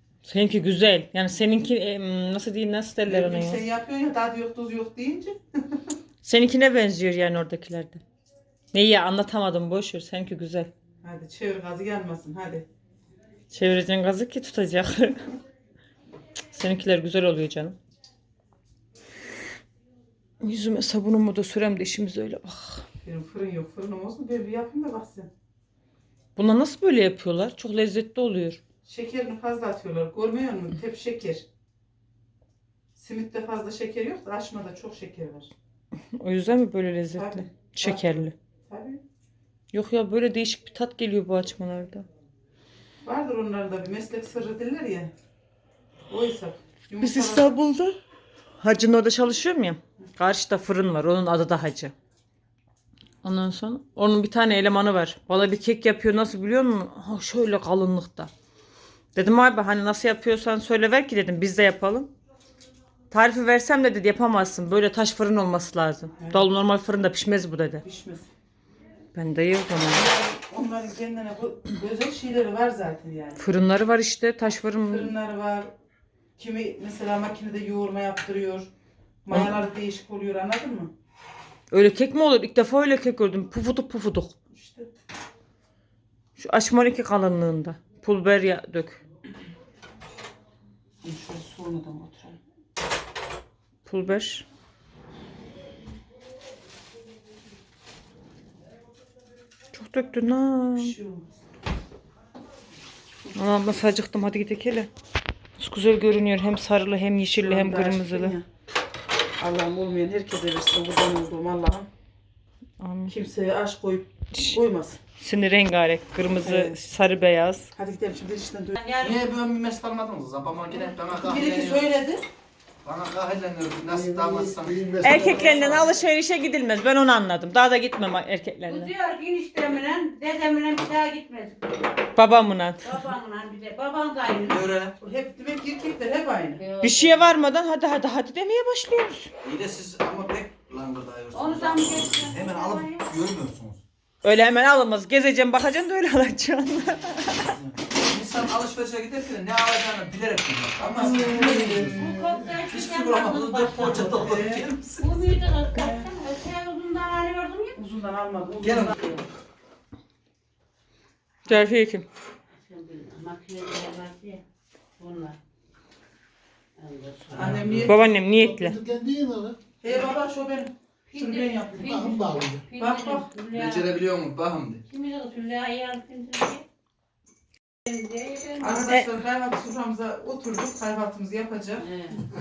Seninki güzel. Yani seninki em, nasıl diyeyim nasıl derler ona Sen ya. yapıyorsun ya tadı yok tuzu yok deyince. Seninkine benziyor yani oradakilerde. Neyi anlatamadım boş ver. Seninki güzel. Hadi çevir gazı gelmesin hadi. Çevireceksin gazı ki tutacak. Seninkiler güzel oluyor canım. Yüzüme sabunumu da sürem de işimiz öyle bak. Benim fırın yok fırınım olsun bir yapayım da bak sen. Buna nasıl böyle yapıyorlar? Çok lezzetli oluyor. Şekerini fazla atıyorlar. Görmüyor musun? Hep şeker. Simitte fazla şeker yok da açmada çok şeker var. O yüzden mi böyle lezzetli? Tabii. Şekerli. Tabii. Yok ya böyle değişik bir tat geliyor bu açmalarda. Vardır onlarda bir meslek sırrı derler ya. O hesap. Biz İstanbul'da hacın orada çalışıyorum ya. Karşıda fırın var. Onun adı da hacı. Ondan sonra onun bir tane elemanı var. Bana bir kek yapıyor. Nasıl biliyor musun? Ha, şöyle kalınlıkta. Dedim abi hani nasıl yapıyorsan söyle ver ki dedim biz de yapalım. Tarifi versem de dedi yapamazsın. Böyle taş fırın olması lazım. Dal normal fırında pişmez bu dedi. Pişmez. Ben de iyi o zaman. Onların kendine bu özel şeyleri var zaten yani. Fırınları var işte taş fırın. Fırınları var. Kimi mesela makinede yoğurma yaptırıyor. Mayaları değişik oluyor anladın mı? Öyle kek mi olur? İlk defa öyle kek gördüm. Pufuduk pufuduk. İşte Şu aşmariki kalınlığında. Pul biber ya dök. Şöyle sonradan oturalım. Pul biber. Çok döktün ha. Bir şey olmaz. Nasıl acıktım hadi gidelim hele. Nasıl güzel görünüyor hem sarılı hem yeşilli hem kırmızılı. ya. Allah'ım olmayan herkese versin buradan olduğum Allah'ım. Amin. Kimseye aşk koyup koymasın. Şimdi rengarenk kırmızı Evet. sarı beyaz. Hadi gidelim şimdi işten dön. Niye böyle bir mesut almadınız? Babama gidip bana Bir iki söyledi. Bana. Nasıl alışverişe gidilmez. Ben onu anladım. Daha da gitmem Bu diyor ki eniştemle, dedemle bir daha gitmez. Babamla. Babamla bir de. Baban da aynı. Öğrenin. Hep demek ki erkekler hep aynı. Bir şeye varmadan hadi hadi hadi demeye başlıyoruz. İyi de siz ama pek langırdayıyorsunuz. Onu da mı? Hemen alıp görmüyorsunuz. Öyle hemen alınmaz. Gezeceğim bakacaksın da öyle alacaksın. Alışverişe giderken ne alacağını bilerek gidiyor. Ama Bu siz kokteyl hiçbir bulamadınız. Dört poğaça topladık misiniz? Bu kız? Baksana öteye uzundan alıyordum ya. Uzundan almadım. Gelin. Uzundan. Cerfiye kim? Makineler vardı ya. Bunlar. Annem? Babaannem niyetli. Kendi öyle. Hey baba şu benim. Şunu ben yaptım. Bakın bağlı. Bak, bak. Becerebiliyor mu? Bakın de. Şimdi de Tülay ayağını Arkadaşlar kahvaltı soframıza oturduk. Kahvaltımızı yapacağız.